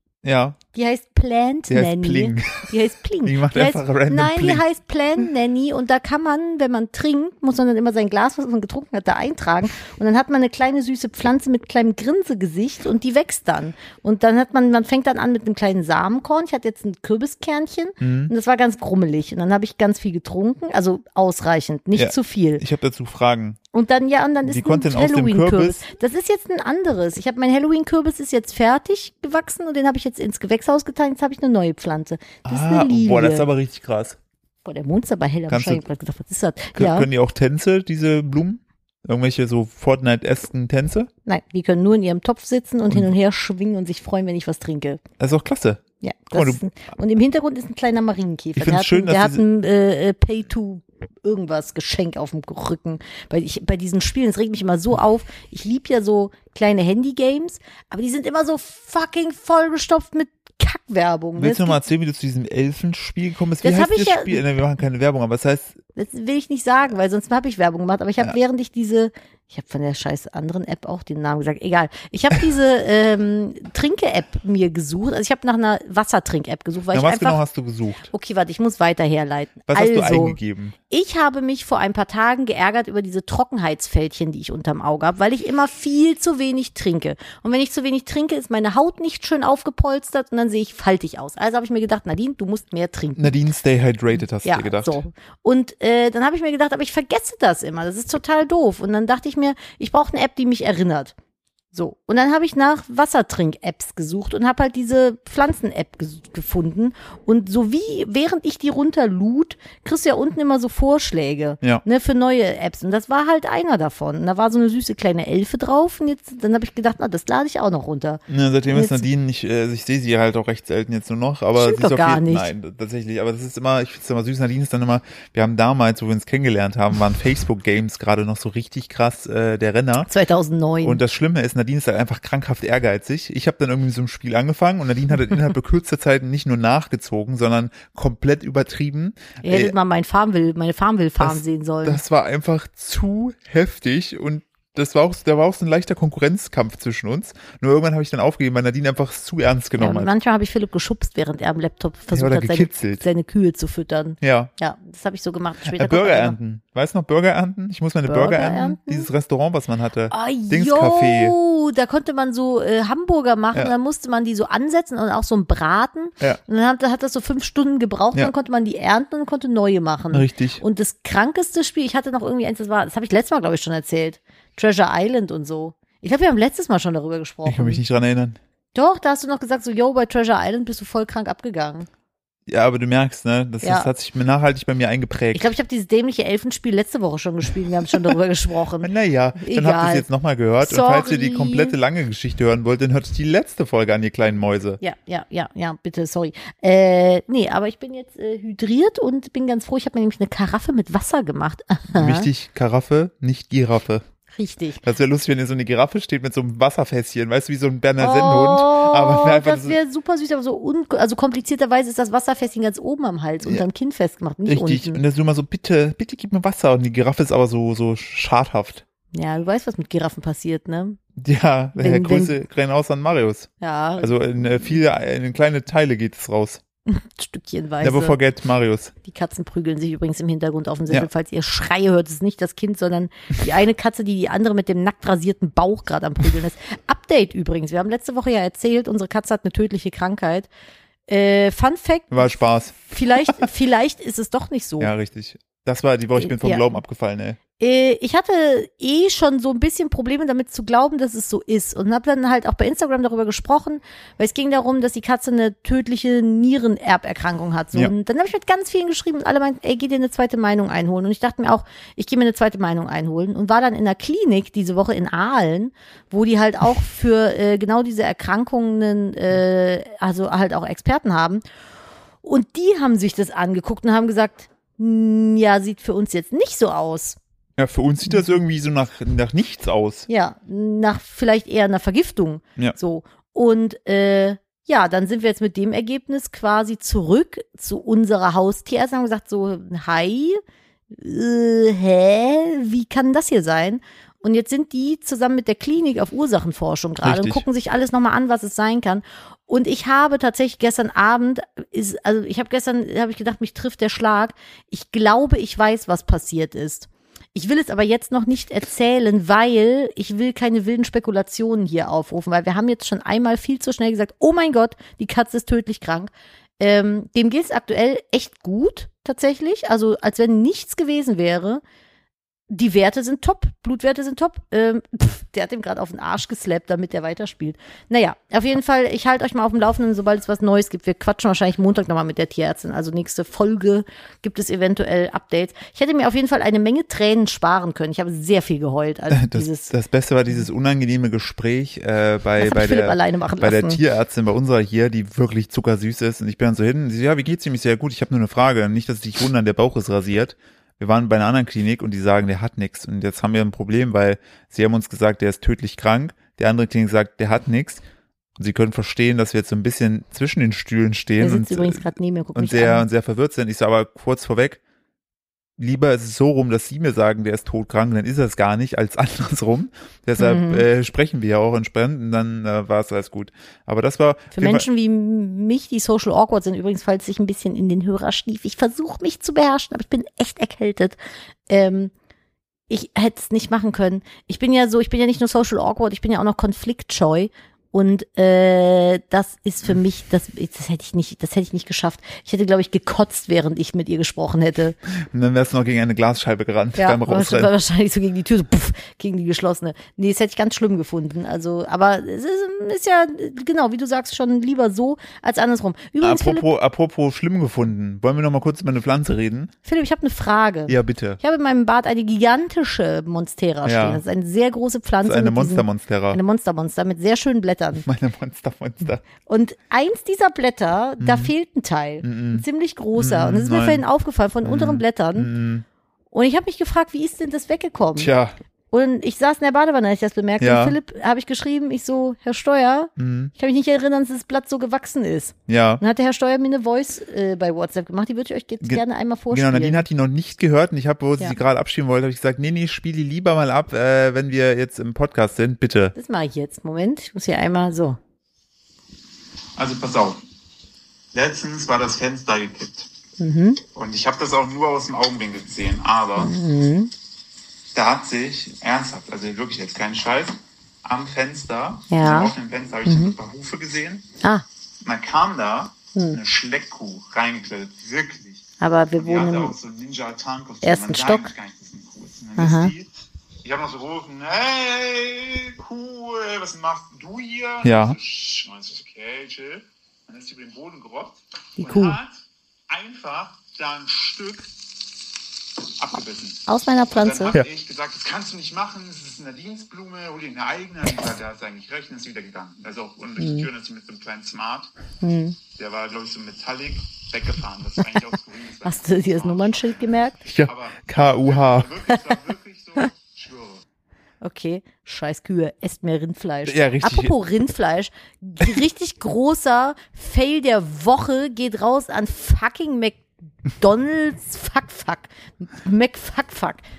Ja, die heißt Plant die heißt Nanny. Pling. Die heißt Pling. Die macht heißt, einfach random Nein, Pling. die heißt Plan Nanny und da kann man, wenn man trinkt, muss man dann immer sein Glas, was man getrunken hat, da eintragen und dann hat man eine kleine süße Pflanze mit kleinem Grinsegesicht und die wächst dann. Und dann hat man, man fängt dann an mit einem kleinen Samenkorn. Ich hatte jetzt ein Kürbiskernchen Mhm. und das war ganz grummelig und dann habe ich ganz viel getrunken, also ausreichend, nicht Ja. zu viel. Ich habe dazu Fragen. Und dann, ja, und dann ist Wie ein kommt denn aus dem Halloween-Kürbis. Kürbis? Das ist jetzt ein anderes. Ich habe mein Halloween-Kürbis ist jetzt fertig gewachsen und den habe ich jetzt ins Gewächshaus getan. Jetzt habe ich eine neue Pflanze. Das ist eine ah, Lilie. boah, das ist aber richtig krass. boah, der Mond ist aber hell. Am Kannst du- Schein. Ich hab gedacht, was ist das? Kö- ja, Können die auch Tänze, diese Blumen? Irgendwelche so Fortnite-esken Tänze? nein, die können nur in ihrem Topf sitzen und hin und her schwingen und sich freuen, wenn ich was trinke. Das ist auch klasse. Ja, Guck mal, das du- ist ein, und im Hintergrund ist ein kleiner Marienkäfer. Ich find's der hat, schön, ein, der dass hat ein äh, äh, Pay to irgendwas Geschenk auf dem Rücken. Bei, ich, bei diesen Spielen, das regt mich immer so auf. Ich lieb ja so kleine Handy-Games, aber die sind immer so fucking vollgestopft mit Kackwerbung. ne? Willst du Das noch mal erzählen, wie du zu diesem Elfenspiel gekommen bist? Wie Das heißt hab ich das ja- Spiel? Nein, wir machen keine Werbung, aber es heißt, Das will ich nicht sagen, weil sonst habe ich Werbung gemacht. Aber ich habe, Ja. während ich diese, ich habe von der scheiß anderen App auch den Namen gesagt, egal. Ich habe diese ähm, Trinke-App mir gesucht. Also ich habe nach einer Wassertrink-App gesucht, weil na, ich was einfach. genau hast du gesucht? Okay, warte, ich muss weiter herleiten. Was also, hast du eingegeben? ich habe mich vor ein paar Tagen geärgert über diese Trockenheitsfältchen, die ich unterm Auge habe, weil ich immer viel zu wenig trinke. Und wenn ich zu wenig trinke, ist meine Haut nicht schön aufgepolstert und dann sehe ich faltig aus. Also habe ich mir gedacht, Nadine, du musst mehr trinken. Nadine, stay hydrated, hast Ja, du dir gedacht. so. Und äh, dann habe ich mir gedacht, aber ich vergesse das immer. Das ist total doof. Und dann dachte ich mir, ich brauche eine App, die mich erinnert. So. Und dann habe ich nach Wassertrink-Apps gesucht und habe halt diese Pflanzen-App ges- gefunden. Und so wie, während ich die runterlud, kriegst du ja unten immer so Vorschläge Ja. ne, für neue Apps. Und das war halt einer davon. Und da war so eine süße kleine Elfe drauf. Und jetzt, dann habe ich gedacht, na, das lade ich auch noch runter. Ja, Ne, seitdem ist Jetzt- Nadine nicht, äh, ich sehe sie halt auch recht selten jetzt nur noch, aber Stimmt sie ist doch auf gar jeden, nicht. Nein, tatsächlich, aber das ist immer, ich finde es immer süß, Nadine ist dann immer, wir haben damals, wo wir uns kennengelernt haben, waren Facebook-Games gerade noch so richtig krass äh, der Renner. 2009. Und das Schlimme ist, Nadine ist halt einfach krankhaft ehrgeizig. Ich habe dann irgendwie mit so einem Spiel angefangen und Nadine hat halt innerhalb kürzester Zeit nicht nur nachgezogen, sondern komplett übertrieben. Ihr hättet Äh, mal mein Farmville, meine Farmville-Farm das- sehen sollen. das war einfach zu heftig und das war auch, da war auch so ein leichter Konkurrenzkampf zwischen uns. Nur irgendwann habe ich dann aufgegeben, weil Nadine einfach es zu ernst Ja, genommen hat. manchmal habe ich Philipp geschubst, während er am Laptop versucht oder hat, seine, gekitzelt. seine Kühe zu füttern. Ja. Ja, das habe ich so gemacht. Später Äh, kommt Burger einer. ernten. Weißt du noch Burger ernten? Ich muss meine Burger, Burger ernten. ernten? Dieses Restaurant, was man hatte. Ah, Dingscafé. jo, da konnte man so äh, Hamburger machen, Ja. und dann musste man die so ansetzen und auch so einen Braten. Ja. Und dann hat, hat das so fünf Stunden gebraucht, und Ja. dann konnte man die ernten und konnte neue machen. Richtig. Und das krankeste Spiel, ich hatte noch irgendwie eins, das war, das habe ich letztes Mal, glaube ich, schon erzählt. Treasure Island und so. Ich glaube, wir haben letztes Mal schon darüber gesprochen. Ich kann mich nicht dran erinnern. Doch, da hast du noch gesagt, so, yo, bei Treasure Island bist du voll krank abgegangen. Ja, aber du merkst, ne? Das, Ja. das hat sich mir nachhaltig bei mir Ich eingeprägt. glaube, ich habe dieses dämliche Elfenspiel letzte Woche schon gespielt. Wir haben schon darüber gesprochen. naja, dann habt ihr Egal. es jetzt nochmal gehört. Und Sorry. falls ihr die komplette lange Geschichte hören wollt, dann hört die letzte Folge an, ihr kleinen Mäuse. Ja, ja, ja, ja, bitte, sorry. Äh, nee, aber ich bin jetzt äh, hydriert und bin ganz froh. Ich habe mir nämlich eine Karaffe mit Wasser gemacht. Aha, Wichtig, Karaffe, nicht Giraffe. Richtig. Das wäre lustig, wenn hier so eine Giraffe steht mit so einem Wasserfässchen, weißt du, wie so ein Berner Sennhund. aber einfach Oh, das wäre super süß, aber so un also komplizierterweise ist das Wasserfässchen ganz oben am Hals, unterm Kinn festgemacht, nicht richtig. Und unten. das ist immer so, bitte, bitte gib mir Wasser. Und die Giraffe ist aber so, so schadhaft. Ja, du weißt, was mit Giraffen passiert, ne? Ja, Wenn- Herr Grüße gehen aus an Marius. Ja, Also in äh, viele, in kleine Teile geht es raus. Stückchenweise. Never forget Marius. Die Katzen prügeln sich übrigens im Hintergrund auf dem Sessel. Ja. Falls ihr Schreie hört, ist nicht das Kind, sondern die eine Katze, die die andere mit dem nackt rasierten Bauch gerade am Prügeln ist. Update übrigens. Wir haben letzte Woche ja erzählt, unsere Katze hat eine tödliche Krankheit. Äh, Fun Fact, War Spaß. vielleicht, vielleicht ist es doch nicht so. Ja, richtig. Das war die Woche, ich bin vom Ja. Glauben abgefallen, ey. Äh, ich hatte eh schon so ein bisschen Probleme damit zu glauben, dass es so ist. Und habe dann halt auch bei Instagram darüber gesprochen, weil es ging darum, dass die Katze eine tödliche Nierenerberkrankung hat. So. Ja. Und dann habe ich mit ganz vielen geschrieben und alle meinten, ey, geh dir eine zweite Meinung einholen. Und ich dachte mir auch, ich gehe mir eine zweite Meinung einholen. Und war dann in der Klinik diese Woche in Aalen, wo die halt auch für äh, genau diese Erkrankungen, äh, also halt auch Experten haben. Und die haben sich das angeguckt und haben gesagt, "Hm, ja, sieht für uns jetzt nicht so aus. Ja, für uns sieht das irgendwie so nach, nach nichts aus. Ja, nach vielleicht eher einer Vergiftung. Ja. So. Und äh, ja, dann sind wir jetzt mit dem Ergebnis quasi zurück zu unserer Haustierärztin und haben gesagt so, hi, äh, hä, wie kann das hier sein? Und jetzt sind die zusammen mit der Klinik auf Ursachenforschung gerade und Richtig. gucken sich alles nochmal an, was es sein kann. Und ich habe tatsächlich gestern Abend, ist, also ich habe gestern, habe ich gedacht, mich trifft der Schlag. Ich glaube, ich weiß, was passiert ist. Ich will es aber jetzt noch nicht erzählen, weil ich will keine wilden Spekulationen hier aufrufen, weil wir haben jetzt schon einmal viel zu schnell gesagt, oh mein Gott, die Katze ist tödlich krank. Ähm, dem geht es aktuell echt gut, tatsächlich. Also als wenn nichts gewesen wäre. Die Werte sind top, Blutwerte sind top. Ähm, pff, der hat ihm gerade auf den Arsch geslappt, damit er weiterspielt. Naja, auf jeden Fall, ich halte euch mal auf dem Laufenden, sobald es was Neues gibt. Wir quatschen wahrscheinlich Montag nochmal mit der Tierärztin. Also nächste Folge gibt es eventuell Updates. Ich hätte mir auf jeden Fall eine Menge Tränen sparen können. Ich habe sehr viel geheult. Also Das, dieses, das Beste war dieses unangenehme Gespräch äh, bei, das hat bei, ich Philipp der, alleine machen bei der lassen. Tierärztin, bei unserer hier, die wirklich zuckersüß ist. Und ich bin dann so hin, und sie so, ja, wie geht's ihm? Ich so, ja gut, ich habe nur eine Frage. Nicht, dass dich wundern, der Bauch ist rasiert. Wir waren bei einer anderen Klinik und die sagen, der hat nichts. Und jetzt haben wir ein Problem, weil sie haben uns gesagt, der ist tödlich krank. Der andere Klinik sagt, der hat nichts. Und sie können verstehen, dass wir jetzt so ein bisschen zwischen den Stühlen Der stehen und, sitzt äh, übrigens gerade neben mir, guck und mich sehr, an. und sehr verwirrt sind. Ich sage aber kurz vorweg, lieber ist es so rum, dass sie mir sagen, der ist todkrank, dann ist er es gar nicht, als andersrum. Deshalb Mhm. äh, sprechen wir ja auch entsprechend und dann äh, war es alles gut. Aber das war auf Für jeden Fall- Menschen wie mich, die social awkward sind, übrigens, falls ich ein bisschen in den Hörer schlief, ich versuche mich zu beherrschen, aber ich bin echt erkältet. Ähm, ich hätte es nicht machen können. Ich bin ja so, ich bin ja nicht nur social awkward, ich bin ja auch noch konfliktscheu. Und äh, das ist für mich, das, das hätte ich nicht, das hätte ich nicht geschafft. Ich hätte, glaube ich, gekotzt, während ich mit ihr gesprochen hätte. und dann wärst du noch gegen eine Glasscheibe gerannt Ja, beim wahrscheinlich, Rausrennen. wahrscheinlich so gegen die Tür, so puff, gegen die geschlossene. Nee, das hätte ich ganz schlimm gefunden. Also, aber es ist, ist ja, genau, wie du sagst, schon lieber so als andersrum. Übrigens, Philipp, Apropos, apropos schlimm gefunden, wollen wir noch mal kurz über eine Pflanze reden? Philipp, ich habe eine Frage. Ja, bitte. Ich habe in meinem Bad eine gigantische Monstera Ja. stehen. Das ist eine sehr große Pflanze. Das ist eine mit diesen- Monster-Monstera. Eine Monstermonster mit sehr schönen Blättern. Meine Monster-Monster. Und eins dieser Blätter, da fehlt ein Teil. Ein ziemlich großer. Und das ist mir Mhm. nein. vorhin aufgefallen von unteren Blättern. Mhm. Und ich habe mich gefragt, wie ist denn das weggekommen? Tja, Und ich saß in der Badewanne, als ich das bemerkte. Ja. Und Philipp habe ich geschrieben, ich so, Herr Steuer, mhm. ich kann mich nicht erinnern, dass das Blatt so gewachsen ist. ja. Und dann hat der Herr Steuer mir eine Voice äh, bei WhatsApp gemacht, die würde ich euch jetzt Ge- gerne einmal Genau, vorstellen. Nadine hat die noch nicht gehört und ich habe, wo sie Ja. sie gerade abschieben wollte, habe ich gesagt, nee, nee, spiel die lieber mal ab, äh, wenn wir jetzt im Podcast sind, bitte. das mache ich jetzt. Moment, ich muss hier einmal so. Also pass auf. Letztens war das Fenster gekippt. Mhm. Und ich habe das auch nur aus dem Augenwinkel gesehen. Aber Mhm. da hat sich ernsthaft, also wirklich jetzt kein Scheiß, am Fenster, Ja. Mhm. am offenen Fenster, habe ich ein paar Hufe gesehen. Ah, Und dann kam da Hm. eine Schleckkuh reingeklettert. Wirklich. aber wir Und die hatte wohnen auch so Ninja Tank auf Ersten Stock. Gar nicht, dass es eine Kuh ist. Und Aha. dann ist die, ich habe noch so gerufen, hey, Kuh, ey, was machst du hier? Und Ja. ich So, "Sch", und ich so, okay, chill. Dann ist sie über den Boden gerobbt. Die und Kuh. hat einfach da ein Stück abgebissen. aus meiner Pflanze. Dann habe Ja. ich gesagt, das kannst du nicht machen, das ist eine Dienstblume, hol dir eine eigene. Und gesagt, da hast du eigentlich recht, und ist wieder gegangen. Also auch unten Mhm. durch die Tür, und ist mit so einem kleinen Smart, Hm. der war, glaube ich, so metallic weggefahren. Das ist eigentlich auch skurril. Das war Hast du dir das Nummernschild gemerkt? Ja, Aber- K-U-H. Wirklich, es war wirklich so, ich schwöre. Okay, scheiß Kühe, esst mehr Rindfleisch. Ja, richtig. Apropos Rindfleisch, richtig großer Fail der Woche geht raus an fucking McDonalds Fuck Fuck. McFuck Fuck.